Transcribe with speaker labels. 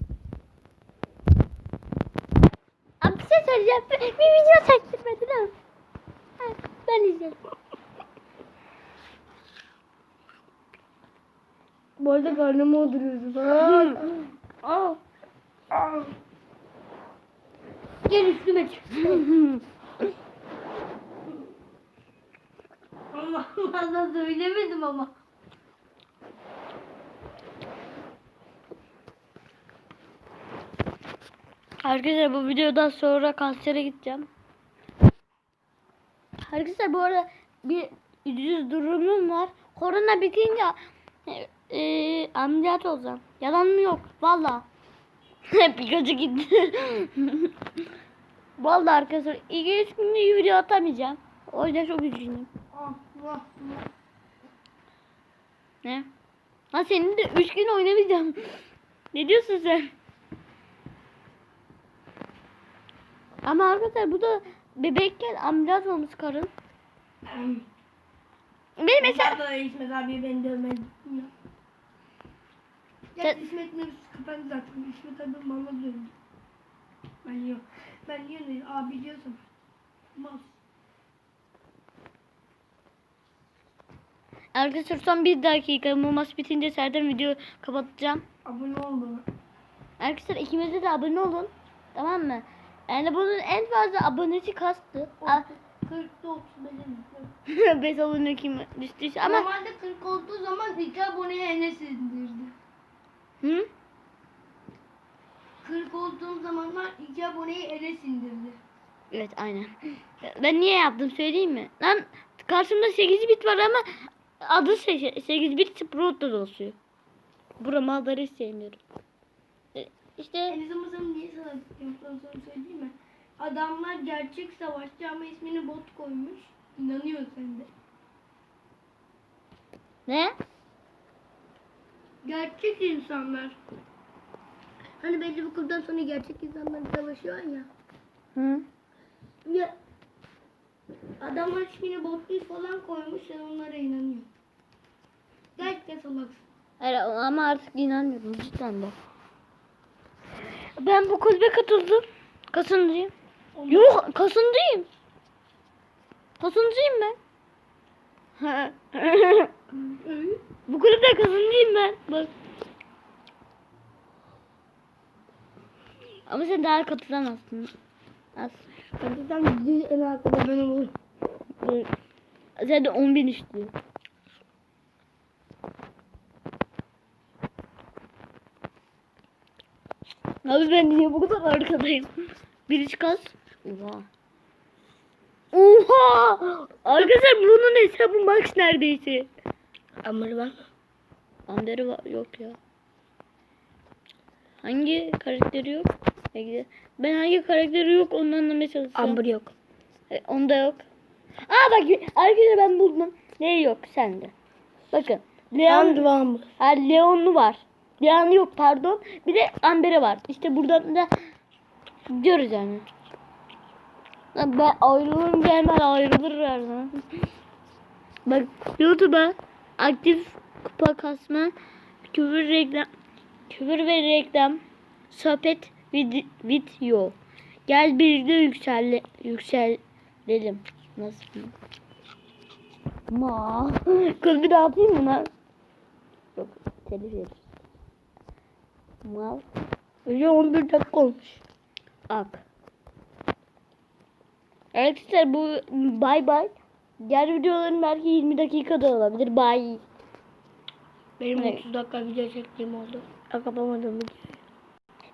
Speaker 1: Abi bir şey söyleyeceğim. Bir, video ha. Ha, Ben izledim.
Speaker 2: Bu arada karnımı oduruyoruz.
Speaker 1: Aa.
Speaker 2: Gel üstüme çık. Allah Allah söylemedim ama.
Speaker 1: Arkadaşlar bu videodan sonra kansere gideceğim. Arkadaşlar bu arada bir yüz durumum var. Korona bitince e, e, ameliyat olacağım. Yalan mı yok? Valla. gözü gitti. Valla arkadaşlar iki üç günde video atamayacağım. O yüzden çok üzgünüm.
Speaker 2: Allah
Speaker 1: Ne? Ha senin de üç gün oynamayacağım. ne diyorsun sen? Ama arkadaşlar bu da bebekken ameliyat olmuş karın. Benim mesela
Speaker 2: Mesela İsmet abi beni dövmedi. Ya
Speaker 1: Sen-
Speaker 2: İsmet Nefis kapandı zaten. İsmet abi bana dövdü. Ben yok. Ben niye değil? Abi diyorsun. Mas.
Speaker 1: arkadaşlar son bir dakika bu maç bitince Serdar video kapatacağım.
Speaker 2: Abone ol bana.
Speaker 1: Arkadaşlar ikimize de abone olun. Tamam mı? Yani bunun en fazla abonesi kastı. A-
Speaker 2: 40'da 30 benim.
Speaker 1: 5 abone kim düştüyse ama
Speaker 2: Normalde 40 olduğu zaman 2 aboneye Enes indirdi.
Speaker 1: hı?
Speaker 2: 40 olduğum zamanlar 2 aboneyi Enes indirdi.
Speaker 1: Evet aynen. Ben niye yaptım söyleyeyim mi? Lan karşımda 8 bit var ama adı 8 bit Sprout'ta da olsun. Bu ramalları hiç sevmiyorum. E, İşte
Speaker 2: mısın niye sana sana söyleyeyim mi? Adamlar gerçek savaşçı ama ismini bot koymuş. İnanıyor sen de.
Speaker 1: ne?
Speaker 2: Gerçek insanlar. Hani belli bir kurdan sonra gerçek insanlar savaşıyor ya.
Speaker 1: Hı?
Speaker 2: Ya Adamlar ismini botnik falan koymuş sen onlara inanıyorsun. Gerçekten salaksın.
Speaker 1: Hayır, ama artık inanmıyorum cidden de. Ben bu kulübe katıldım. Kasıncıyım. Yok kasıncıyım. Kasıncıyım ben. bu kulüpte kasıncıyım ben. Bak. Ama sen daha katılamazsın. Az.
Speaker 2: Gerçekten bir en arkada benim olur.
Speaker 1: Sen de 10 bin istiyor. Abi ben niye bu kadar arkadayım? Biriç kas. Oha. Oha! Arkadaşlar bunun hesabı max neredeyse.
Speaker 2: Amır var mı?
Speaker 1: Andere var yok ya. Hangi karakteri yok? Ben hangi karakteri yok onu anlamaya çalışıyorum.
Speaker 2: Amber yok.
Speaker 1: E, onda yok. Aa bak arkadaşlar ben buldum. Ne yok sende. Bakın. Leon,
Speaker 2: Amber var mı?
Speaker 1: ha, Leon'lu var. Leon yok pardon. Bir de Amber'e var. İşte buradan da diyoruz yani. Ben ayrılırım hemen ayrılırlar lan. Bak YouTube'a aktif kupa kasma küfür reklam küfür ve reklam sohbet vid- video. Gel birlikte yüksel yükselelim. Nasıl? Ma. Kız bir daha atayım mı lan? Yok. Telif yeriz. Mal.
Speaker 2: Önce 11 dakika olmuş.
Speaker 1: Ak. Arkadaşlar bu bay bay. Diğer videoların belki 20 dakikada olabilir. Bay.
Speaker 2: Benim
Speaker 1: Evet.
Speaker 2: 30 dakika video çektiğim oldu. Kapamadım video.